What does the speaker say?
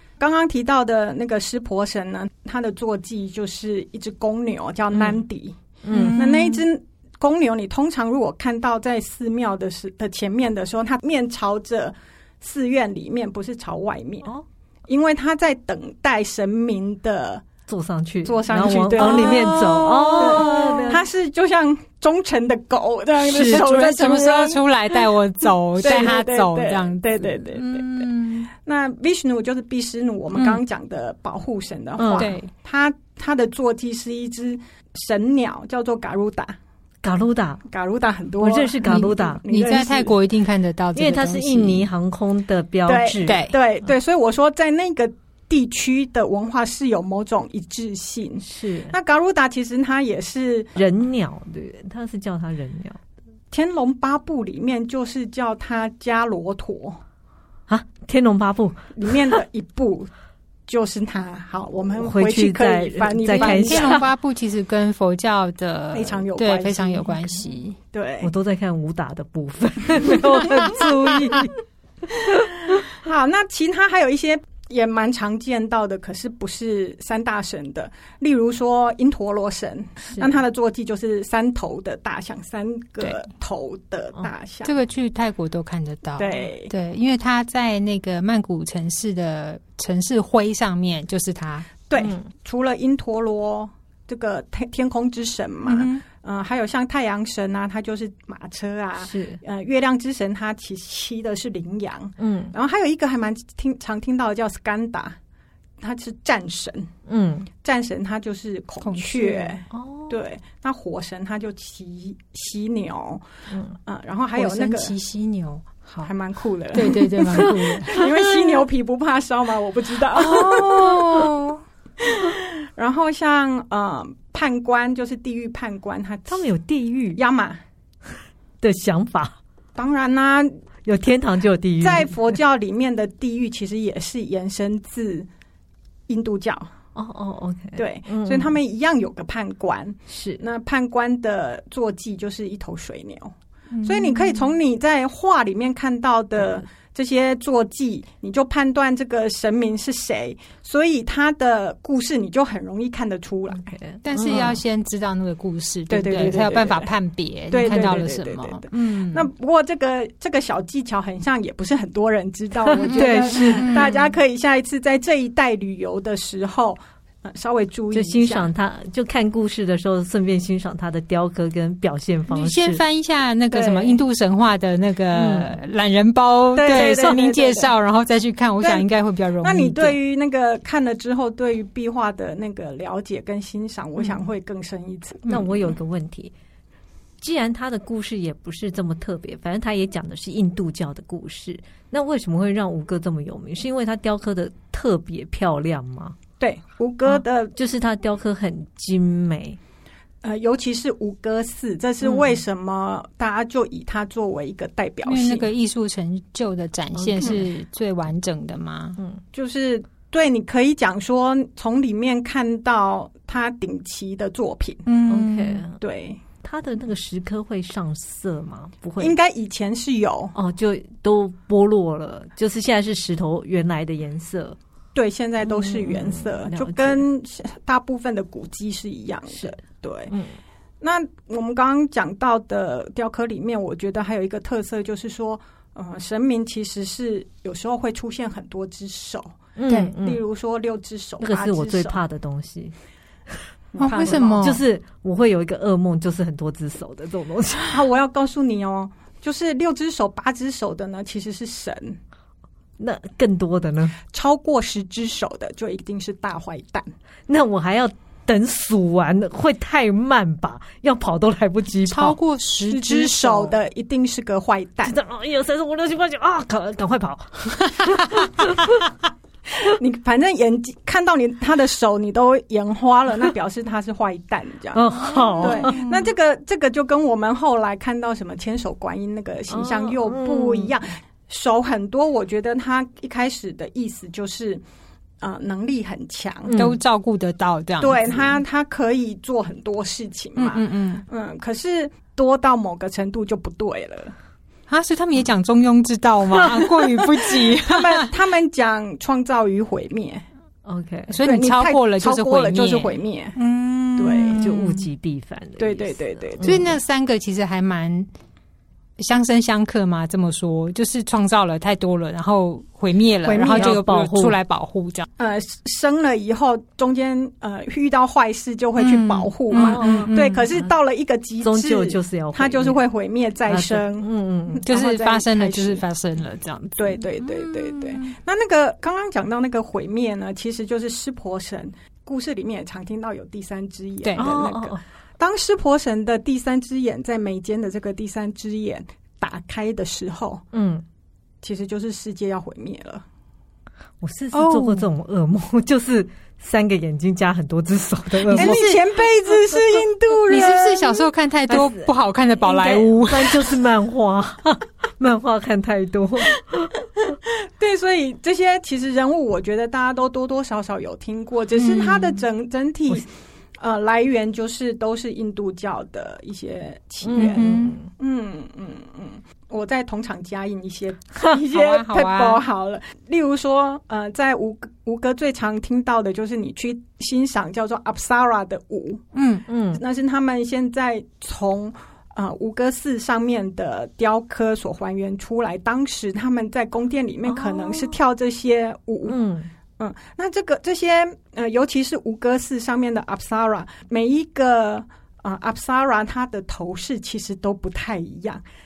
刚刚提到的那个湿婆神呢，他的坐骑就是一只公牛，叫嗯南迪。嗯那那一只公牛，你通常如果看到在寺庙的时的前面的时候，它面朝着寺院里面，不是朝外面。哦因为他在等待神明的，坐上去，坐上去然后往对往里面走哦哦。了解他是就像忠诚的狗这样子是守主着人什么时候主人出来带我 走，对带他对对走对这样子。对对对对对。嗯，那 Vishnu 就是毗湿奴，我们嗯刚刚讲的保护神的嗯话，对，他他的坐骑是一只神鸟，叫做 Garuda。嘎鲁达， Garuda 很多，我认识嘎鲁达，你你认在识泰国一定看得到这因个为东它是西，印尼航空的标志。对对对，所以我说在那个地区的文化是有某种一致性。是那 Garuda 其实它也是人鸟，对，他是叫它人鸟《天龙八部》里面就是叫它伽罗陀，啊，《天龙八部》里面的一部就是它。好，我们回去去可以再翻译再翻看一译下天龙八部其实跟佛教 的非常有关对系嗯非常有关系。对我，都在看武打的部分， 没有很注 意。好，那其他还有一些也蛮常见到的，可是不是三大神的，例如说因陀罗神，那它的坐骑就是三头的大象，三对个头的大象这。个去泰国都看得哦到，对嗯对，因为它在那个曼谷城市的城市徽上面就是它，对，嗯除了因陀罗这个天天空之神嘛，嗯嗯、还有像太阳神啊，它就是马车啊，是呃，月亮之神他骑骑的是羚羊，嗯然后还有一个还蛮听常听到的叫 Skanda，他是战神，嗯战神他就是孔孔雀，雀哦对，那火神他就骑犀牛，嗯嗯、然后还有那个火神骑犀牛，好还，蛮酷的，对，对对，蛮酷 的因为犀牛皮不怕烧嘛，我不知道。哦。 然后像呃判官就是地狱判官，他他们有地狱亚马，的想法，当然啦、有天堂就有地狱。在佛教里面的地狱其实也是延伸自印度教，哦哦，OK，，对。嗯所以他们一样有个判官，是那判官的坐骑就是一头水牛，嗯所以你可以从你在画里面看到的这些坐骑，你就判断这个神明是谁，所以他的故事你就很容易看得出来。 OK，但是要先知道那个故事，嗯对不对对对对才有办法判别对你看到对了对什对对么对。嗯，那不过这个这个小技巧，很像也不是很多人知 道，哦我觉对得是大家可以下一次在这一带旅游的时候，呃稍微注意就一欣下。赏他，就看故事的时候顺便欣赏他的雕刻跟表现方你式。先翻一下那个对嗯什么印度神话的那个懒人包，对对对说明对对介绍，然后再去看，我对想应该会比较容易一那点。你对于那个看了之后，对于壁画的那个了解跟欣赏，我想会更深一层。嗯那我有一个问题，既然他的故事也不是这么特别，反正他也讲的是印度教的故事，那为什么会让吴哥这么有名？是因为他雕刻的特别漂亮吗？对吴哥的就是他雕刻很精美，呃，尤其是吴哥寺，这是为什么大家就以它作为一个代表哦嗯因为性，那个艺术成就的展现是最完整的嘛。嗯就是对，你可以讲说从里面看到他顶级的作品，嗯，OK，对，他的那个石刻会上色吗？不会应。该以前是有，哦，就都剥落了，就是现在是石头原来的颜色，对，现在都是原色，嗯了解就跟大部分的古迹是一样的，是对。嗯，那我们刚刚讲到的雕刻里面，我觉得还有一个特色就是说，呃，神明其实是有时候会出现很多只手，对例如说六只手，嗯那个八是只我最手怕的东西，你怕哦为什么哦就是我会有一个噩梦，就是很多只手的这种东西。 啊，我要告诉你哦，就是六只手、八只手的呢，其实是神；那更多的呢？超过十只手的，就一定是大坏蛋。那我还要等数完，会太慢吧？要跑都来不及跑，超过十十只只手手的，的一定是个坏蛋就。这样哦，一二三四五六七八九啊，赶赶快跑！你反正眼睛看到你他的手，你都眼花了，那表示他是坏蛋这样。嗯，好，对，那这个这个就跟我们后来看到什么千手观音那个形哦象又嗯不一样。手很多，我觉得他一开始的意思就是，呃，能力很强，嗯都照顾得到这样子。对他他可以做很多事情嗯嘛。嗯嗯，嗯，可是多到某个程度就不对了。啊，所以他们也讲中庸之道 嘛，过于不及。他们他们讲创造与毁灭， OK， 所以对你你超太过了就是超过毁了就是灭。毁灭。嗯对就物。极必反的意思。嗯对对对对所以那三个其实还蛮相生相克嘛，这么说就是创造了太多了，然后毁灭了，毁灭然后就有要保护出来保护这样。呃，生了以后中间呃遇到坏事就会去保护嘛。嗯对，可是到了一个极致，终究就是要毁灭，它就是会毁灭再生。嗯嗯嗯，就是发生了，然后再开始就是发嗯生了这样子。对对对对对。那那个刚刚讲到那个毁灭呢，其实就是湿婆神。故事里面也常听到有第三只眼的对那个，哦哦哦，当湿婆神的第三只眼在眉间的这个第三只眼打开的时候，嗯，其实就是世界要毁灭了。我是是做过这种噩梦，就是三个眼睛加很多只手的噩哦哎、梦。你前辈子是印度嗯 你人，是不是小时候看太多不好看的宝莱坞？不然就是漫画， 漫画看太多。对，所以这些其实人物，我觉得大家都多多少少有听过，只是它的整整体嗯我是。呃，来源就是都是印度教的一些起源。嗯，嗯嗯嗯，我再同场加印一些 一些好啊好 p e 啊 p 好了，例如说，呃，在吴哥吴哥最常听到的就是你去欣赏叫做 Apsara 的舞，嗯，嗯那是他们现在从呃吴哥寺上面的雕刻所还原出来。当时他们在宫殿里面哦可能是跳这些舞，嗯嗯，那这个这些呃，尤其是吴哥寺上面的 Apsara，每一个。呃 a p s a r a 它的头饰其实都不太一样。